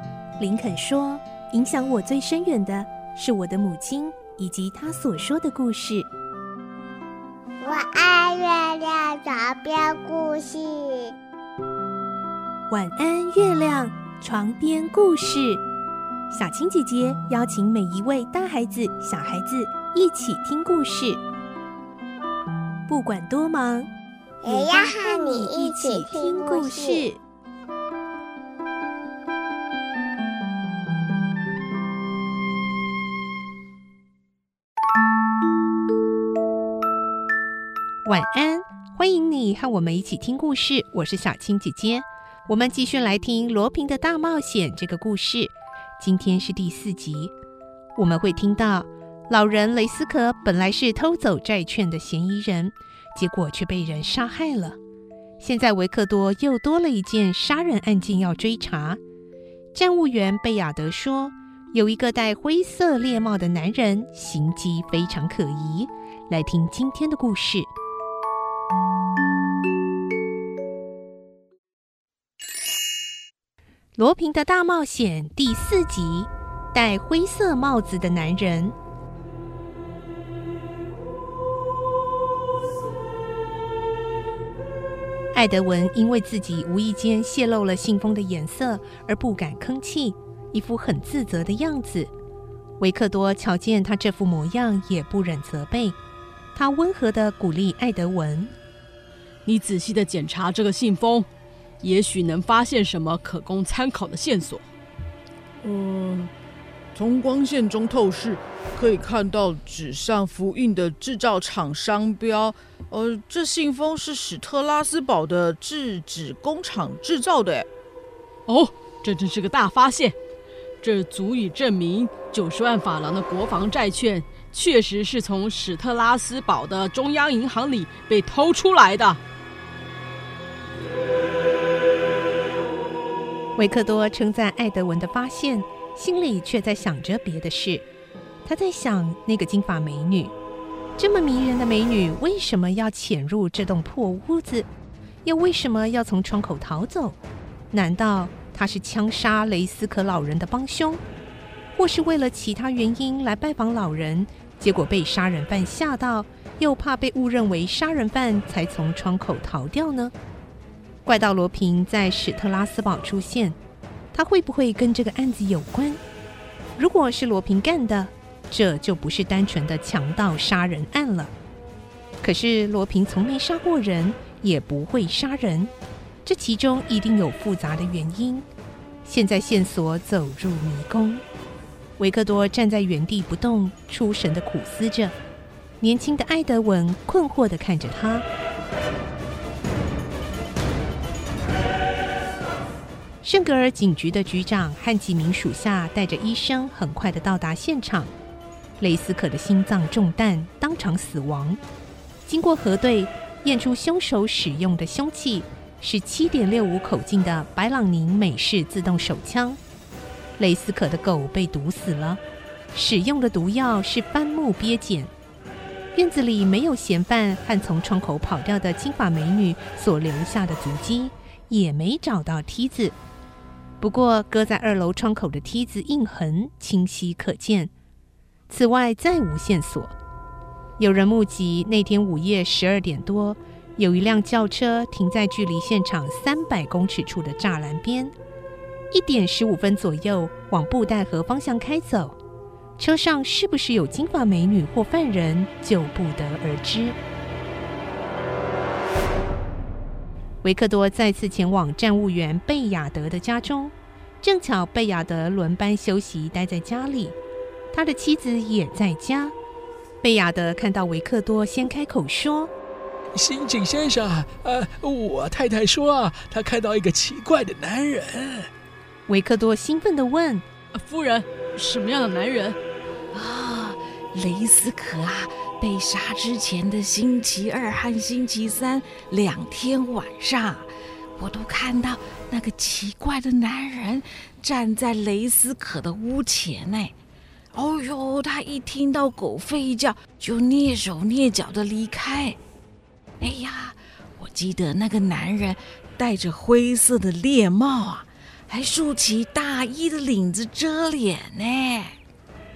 林肯说：“影响我最深远的是我的母亲以及她所说的故事。”我爱月亮床边故事。晚安，月亮床边故事。小青姐姐邀请每一位大孩子、小孩子一起听故事，不管多忙，也要和你一起听故事。晚安，欢迎你和我们一起听故事。我是小青姐姐，我们继续来听《罗平的大冒险》这个故事。今天是第四集，我们会听到老人雷斯科本来是偷走债券的嫌疑人，结果却被人杀害了。现在维克多又多了一件杀人案件要追查。站务员贝亚德说，有一个戴灰色猎帽的男人，行迹非常可疑。来听今天的故事。《罗平的大冒险》第四集：戴灰色帽子的男人。艾德文因为自己无意间泄露了信封的颜色而不敢吭气，一副很自责的样子。维克多瞧见他这副模样，也不忍责备。他温和地鼓励艾德文：“你仔细地检查这个信封。”也许能发现什么可供参考的线索。嗯、呃，从光线中透视，可以看到纸上复印的制造厂商标。呃，这信封是史特拉斯堡的制纸工厂制造的。哦，这真是个大发现！这足以证明九十万法郎的国防债券确实是从史特拉斯堡的中央银行里被偷出来的。维克多称赞艾德文的发现，心里却在想着别的事。他在想那个金发美女，这么迷人的美女，为什么要潜入这栋破屋子？又为什么要从窗口逃走？难道她是枪杀雷斯可老人的帮凶，或是为了其他原因来拜访老人，结果被杀人犯吓到，又怕被误认为杀人犯，才从窗口逃掉呢？怪盗罗平在史特拉斯堡出现，他会不会跟这个案子有关？如果是罗平干的，这就不是单纯的强盗杀人案了。可是罗平从没杀过人，也不会杀人，这其中一定有复杂的原因。现在线索走入迷宫，维克多站在原地不动，出神的苦思着。年轻的艾德文困惑的看着他。圣格尔警局的局长和几名属下带着医生很快的到达现场。雷斯可的心脏中弹，当场死亡。经过核对，验出凶手使用的凶器是七点六五口径的白朗宁美式自动手枪。雷斯可的狗被毒死了，使用的毒药是番木鳖碱。院子里没有嫌犯和从窗口跑掉的金发美女所留下的足迹，也没找到梯子。不过，搁在二楼窗口的梯子印痕清晰可见。此外，再无线索。有人目击那天午夜十二点多，有一辆轿车停在距离现场三百公尺处的栅栏边。一点十五分左右，往布袋河方向开走。车上是不是有金发美女或犯人，就不得而知。维克多再次前往站务员贝亚德的家中，正巧贝亚德轮班休息，待在家里，他的妻子也在家。贝亚德看到维克多，先开口说：“刑警先生，呃，我太太说啊，她看到一个奇怪的男人。”维克多兴奋地问：“夫人，什么样的男人？”啊，雷斯可啊！被杀之前的星期二和星期三两天晚上，我都看到那个奇怪的男人站在雷斯可的屋前呢。哦哟，他一听到狗吠叫，就蹑手蹑脚的离开。哎呀，我记得那个男人戴着灰色的猎帽啊，还竖起大衣的领子遮脸呢。